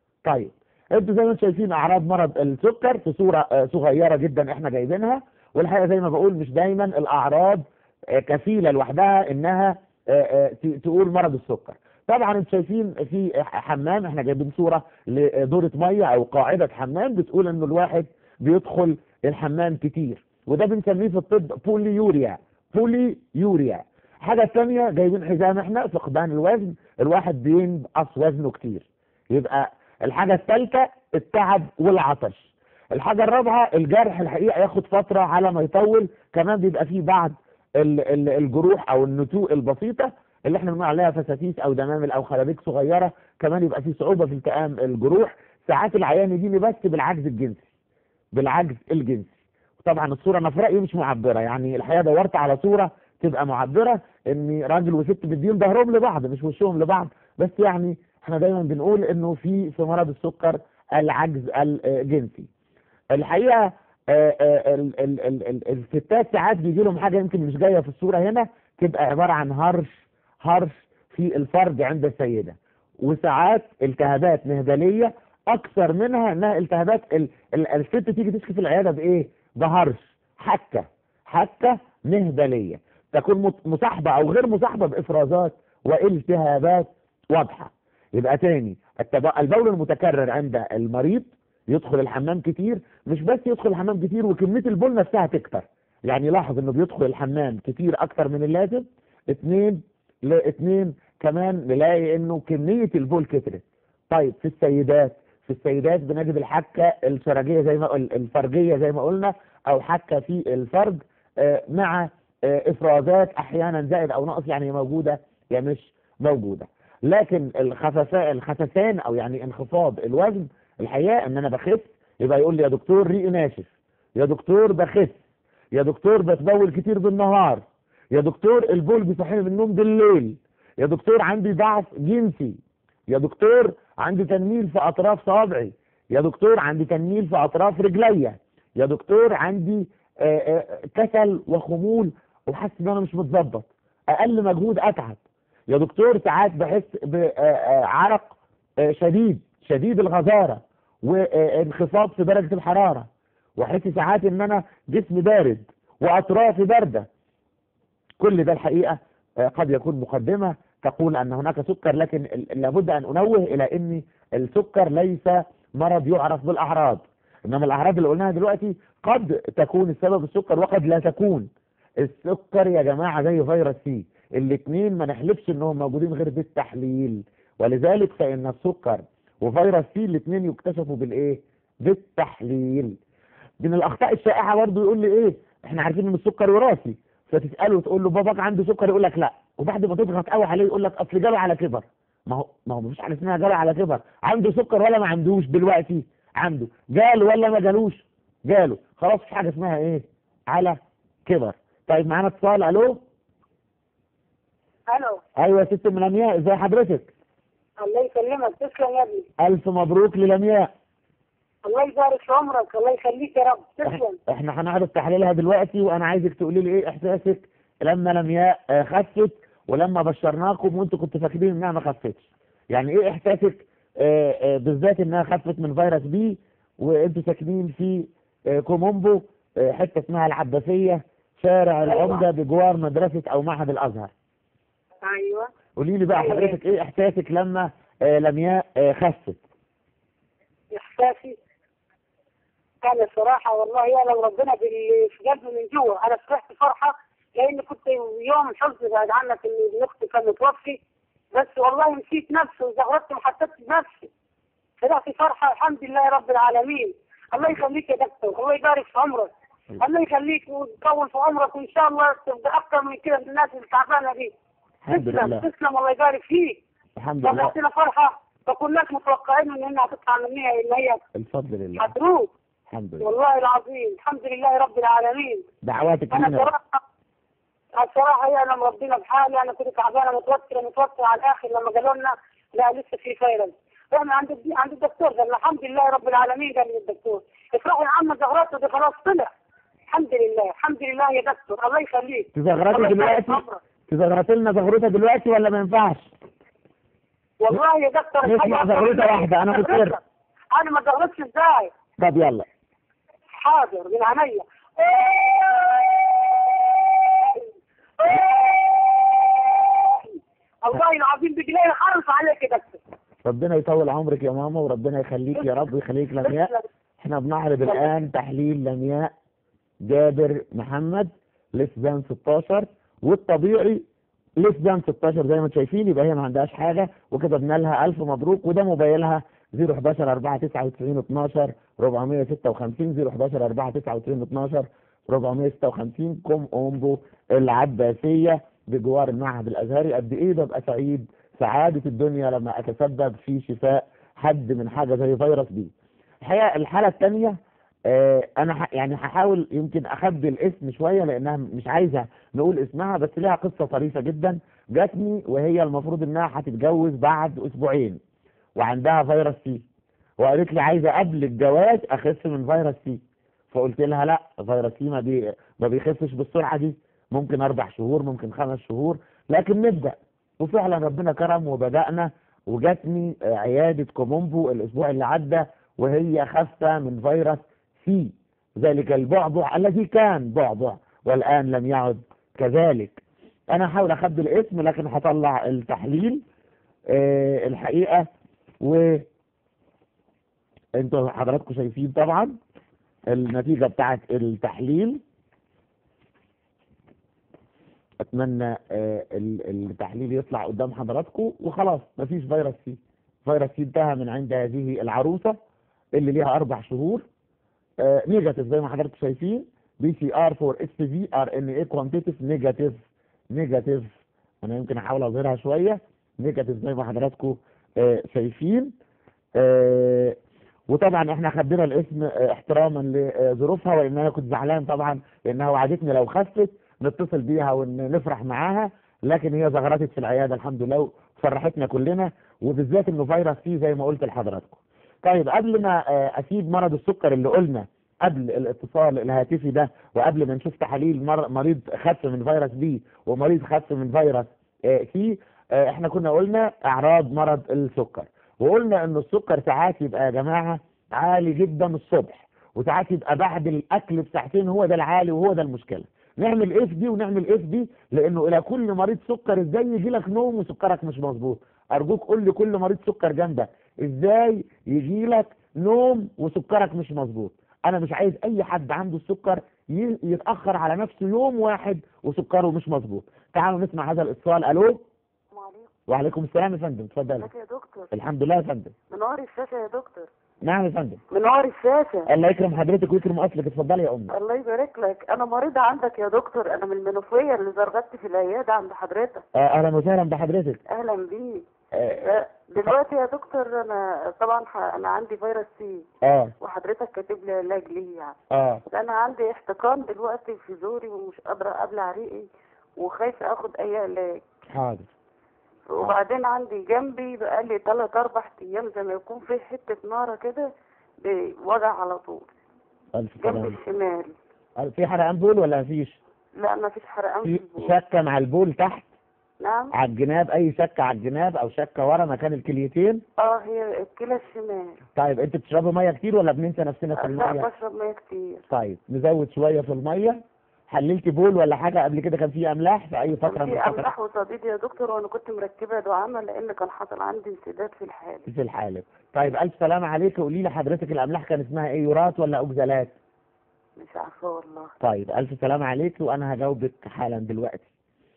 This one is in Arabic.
طيب أنتوا زي ما أنتم شايفين أعراض مرض السكر في صورة آه، صغيرة جدا إحنا جايبينها والحقيقة زي ما بقول مش دايما الأعراض آه، كفيلة لوحدها إنها آه، تقول مرض السكر. طبعا أنتوا شايفين في حمام إحنا جايبين صورة لدورة مية أو قاعدة حمام بتقول إنه الواحد بيدخل الحمام كتير وده بنسميه في الطب بوليوريا بوليوريا حاجة ثانية جايبين حزام إحنا فقدان الوزن الواحد بينقص وزنه كتير. يبقى الحاجة الثالثه التعب والعطش. الحاجة الرابعة الجرح الحقيقة ياخد فترة على ما يطول. كمان بيبقى فيه بعض ال- ال- الجروح أو النتوء البسيطة اللي إحنا بنقول عليها فساتيس أو دمامل أو خلابيك صغيرة. كمان يبقى فيه صعوبة في التئام الجروح. ساعات العيان يجيني بس بالعجز الجنسي بالعجز الجنسي. طبعا الصورة أنا في رايي مش معبرة يعني الحقيقة دورت على صورة تبقى معبرة إن راجل وست مدين ظهرهم لبعض مش وشهم لبعض. بس يعني إحنا دايما بنقول إنه في في مرض السكر العجز الجنسي. الحقيقة آه، آه، ال- ال- ال- ال- الستات ساعات بيجي لهم حاجة يمكن مش جاية في الصورة هنا تبقى عبارة عن هرش هرش في الفرج عند السيدة. وساعات التهابات مهبليه أكثر منها إنها التهابات ال- ال- الست تيجي تشكي في العيادة بإيه؟ بهرش. حكة حكة مهبليه تكون مصاحبة أو غير مصاحبة بإفرازات وإلتهابات واضحة. يبقى تاني البول المتكرر عند المريض يدخل الحمام كتير مش بس يدخل الحمام كتير وكمية البول نفسها تكتر. يعني لاحظ إنه بيدخل الحمام كتير أكتر من اللازم اتنين اتنين كمان نلاقي إنه كمية البول كترت. طيب في السيدات في السيدات بنجد الحكة الشرجيه زي ما الفرجية زي ما قلنا أو حكة في الفرج آه، مع إفرازات أحيانا زائد أو ناقص يعني موجودة يا مش موجودة. لكن الخسسان أو يعني انخفاض الوزن الحقيقة إن أنا بخس يبقى يقول لي يا دكتور ريقي ناشف يا دكتور بخس يا دكتور بتبول كتير بالنهار يا دكتور البول بيصحيني من النوم بالليل يا دكتور عندي ضعف جنسي يا دكتور عندي تنميل في أطراف صوابعي يا دكتور عندي تنميل في أطراف رجليا يا دكتور عندي آه، آه، كسل وخمول وحاسس ان أنا مش متظبط. أقل مجهود أتعب. يا دكتور ساعات بحس بعرق شديد شديد الغزارة وانخفاض في درجة الحرارة. وأحس ساعات إن أنا جسمي بارد وأطرافي باردة. كل ده الحقيقة آه، قد يكون مقدمة تقول أن هناك سكر لكن لابد أن أنوه إلى إن السكر ليس مرض يعرف بالأعراض. إنما الأعراض اللي قلناها دلوقتي قد تكون السبب السكر وقد لا تكون. السكر يا جماعة زي فيروس سي. الاثنين ما نحلفش إنهم موجودين غير بالتحليل. ولذلك فإن السكر وفيروس سي الاثنين يكتشفوا بالإيه؟ بالتحليل. من الأخطاء الشائعة برضه يقول لي إيه؟ إحنا عارفين إن السكر وراثي. فتسأله تقول له باباك عنده سكر يقول لك لا. وبعد ما تضغط قوي عليه يقول لك أصل جاله على كبر. ما هو ما هو مفيش حاجة اسمها جاله على كبر. عنده سكر ولا ما عندوش دلوقتي؟ عنده. جاله ولا ما جالوش؟ جاله. خلاص في حاجة اسمها إيه؟ على كبر. طيب معانا اتصال. ألو؟ ألو. أيوه يا ست من لمياء ازي حضرتك؟ الله يسلمك. تسلم يا ابني. ألف مبروك للمياء الله يبارك في عمرك. الله يخليك يا رب. تسلم. إحنا هنعرض تحليلها دلوقتي وأنا عايزك تقولي لي إيه إحساسك لما لمياء آه، خفت ولما بشرناكم وأنتوا كنتوا فاكرين إنها ما خفتش. يعني إيه إحساسك آه، آه، بالذات إنها خفت من فيروس بي وأنتوا ساكنين في كومومبو حتة اسمها العباسية شارع العمدة بجوار مدرسة أو معهد الأزهر. أيوه. قولي لي بقى حضرتك إيه إحساسك لما آه، لمياء آه، خفت إحساسي كان الصراحة والله يعلم ربنا باللي في قلبي من جوا أنا فرحت فرحة لأن كنت يوم حزن بعد عنك إن ابن أختي كان متوفي. بس والله نسيت نفسي وزغرت وحسيت بنفسي فرحت فرحة الحمد لله رب العالمين. الله يخليك يا دكتور. الله يبارك في عمرك. الله يخليك وتطول في عمرك وإن شاء الله تبقى أكثر من كده من الناس اللي تعبانة دي الحمد تسلم لله. تسلم الله يبارك فيك. الحمد لله. فرحتنا فرحة ما كناش متوقعين إن إنها تطلع منها إن هي الفضل لله. هتروح الحمد لله. والله العظيم. الحمد لله رب العالمين. دعواتك أنا صراحة الصراحه يعلم ربنا بحالي أنا كنت تعبانة متوترة متوترة على الآخر لما قالوا لنا لا لسه في فيروس. رحنا عند عند الدكتور قال الحمد لله رب العالمين قال لي الدكتور افرحوا يا عم زهراته دي خلاص طلع. الحمد لله الحمد لله يا دكتور الله يخليك. تزغرتي دلوقتي. تزغرتي لنا زغروتة دلوقتي ولا ما ينفعش؟ والله يا دكتور نسمع أنا- واحدة، أنا مصر. أنا ما زغرتش إزاي؟ طب يلا. حاضر من عينيا. الله العظيم بجلاله خالص عليك يا دكتور. ربنا يطول عمرك يا ماما وربنا يخليك يا رب ويخليك لمياء إحنا بنعرض الآن تحليل لمياء جابر محمد لسبان 16 والطبيعي لسبان 16 زي ما أنتم شايفين يبقى هي ما عندهاش حاجة وكتبنا لها ألف مبروك وده موبايلها 011 4 99 12 456 011 4 99 12 456 كوم اومبو العباسية بجوار المعهد الأزهري. قد إيه ببقى سعيد سعادة الدنيا لما أتسبب في شفاء حد من حاجة زي فيروس بي. الحقيقة الحالة الثانية أنا ح... يعني هحاول يمكن أخبي الاسم شوية لأنها مش عايزة نقول اسمها بس ليها قصة طريفة جدا. جاتني وهي المفروض إنها هتتجوز بعد أسبوعين وعندها فيروس سي. وقالت لي عايزة قبل الجواز أخس من فيروس سي. فقلت لها لأ فيروس سي ما, بي... ما بيخفش بالسرعة دي. ممكن أربع شهور ممكن خمس شهور لكن نبدأ. وفعلا ربنا كرم وبدأنا. وجاتني آه، عيادة كومومبو الأسبوع اللي عدى وهي خافه من فيروس سي ذلك البعبع الذي كان بعبع والآن لم يعد كذلك. أنا هحاول أخبي الاسم لكن هطلع التحليل آه، الحقيقة. و أنتوا حضراتكم شايفين طبعا النتيجة بتاعت التحليل. أتمنى آه، ال- التحليل يطلع قدام حضراتكم وخلاص مفيش فيروس سي فيروس سي انتهى من عند هذه العروسة اللي ليها أربع شهور. نيجاتيف زي ما حضراتكم شايفين. بي سي ار فور اس في ار ان اي كوانتيتيف نيجاتيف نيجاتيف أنا يمكن أحاول أظهرها شوية. نيجاتيف زي ما حضراتكم آه، شايفين. آه، وطبعا إحنا خدنا الاسم آه، احتراما لظروفها وإن أنا كنت زعلان طبعا لانها وعدتني لو خفت. نتصل بيها ونفرح معاها. لكن هي زغرتت في العيادة الحمد لله وفرحتنا كلنا. وبالذات إنه فيروس سي زي ما قلت لحضراتكم. طيب قبل ما آه، أسيب مرض السكر اللي قلنا قبل الاتصال الهاتفي ده وقبل ما نشوف تحاليل مر- مريض خف من فيروس بي ومريض خف من فيروس آه، سي آه، إحنا كنا قلنا أعراض مرض السكر وقلنا إن السكر ساعات يبقى يا جماعة عالي جدا الصبح وساعات يبقى بعد الأكل بساعتين هو ده العالي وهو ده المشكلة. نعمل إف دي ونعمل إف دي لأنه إلى كل مريض سكر إزاي يجي لك نوم وسكرك مش مظبوط؟ أرجوك قول لكل مريض سكر جنبك إزاي يجي لك نوم وسكرك مش مظبوط؟ أنا مش عايز اي حد عنده السكر يتأخر على نفسه يوم واحد وسكره مش مظبوط. تعالوا نسمع هذا الاتصال. ألو؟ وعليكم السلام يا فندم. اتفضل يا دكتور؟ الحمد لله يا فندم. منور الشاشة يا دكتور. نعم يا فندم. منور الشاشة. الله يكرم حضرتك ويكرم اصلك. اتفضلي يا امي. الله يبارك لك. أنا مريضة عندك يا دكتور. أنا من المنوفية اللي زرغت في العيادة عند حضرتك. آه، أهلا وسهلا بحضرتك. أهلا بيك. آه, آه، دلوقتي يا دكتور أنا طبعا ح- أنا عندي فيروس سي. آه. وحضرتك كاتب لي علاج ليه يعني. آه. أنا عندي احتقان دلوقتي في زوري ومش قادرة ابلع ريقي وخايفة آخد أي علاج. حاضر. وبعدين عندي جنبي بقالي تلات أربع أيام زي ما يكون في حتة نارة كده بوجع على طول. ألف جنب الشمال. في حرقان بول ولا مفيش؟ لا ما فيش حرقان في في البول. شكة مع البول تحت؟ نعم. على الجناب اي شكة على الجناب أو شكة ورا مكان الكليتين؟ آه هي الكلى الشمال. طيب انت بتشربي مية كتير ولا بننسى نفسنا في لا الميه بشرب مية كتير. طيب نزود شوية في المية. حللتي بول ولا حاجة قبل كده؟ كان في أملاح في أي فترة من في الفترات أملاح وصديد يا دكتور وأنا كنت مركبة دعامه لأن كان حصل عندي انسداد في الحالب في الحالب طيب ألف سلامة عليك. قولي لي حضرتك الأملاح كان اسمها إيه؟ يورات ولا أوكزالات؟ مش عارفة والله. طيب ألف سلامة عليك وأنا هجاوبك حالا دلوقتي.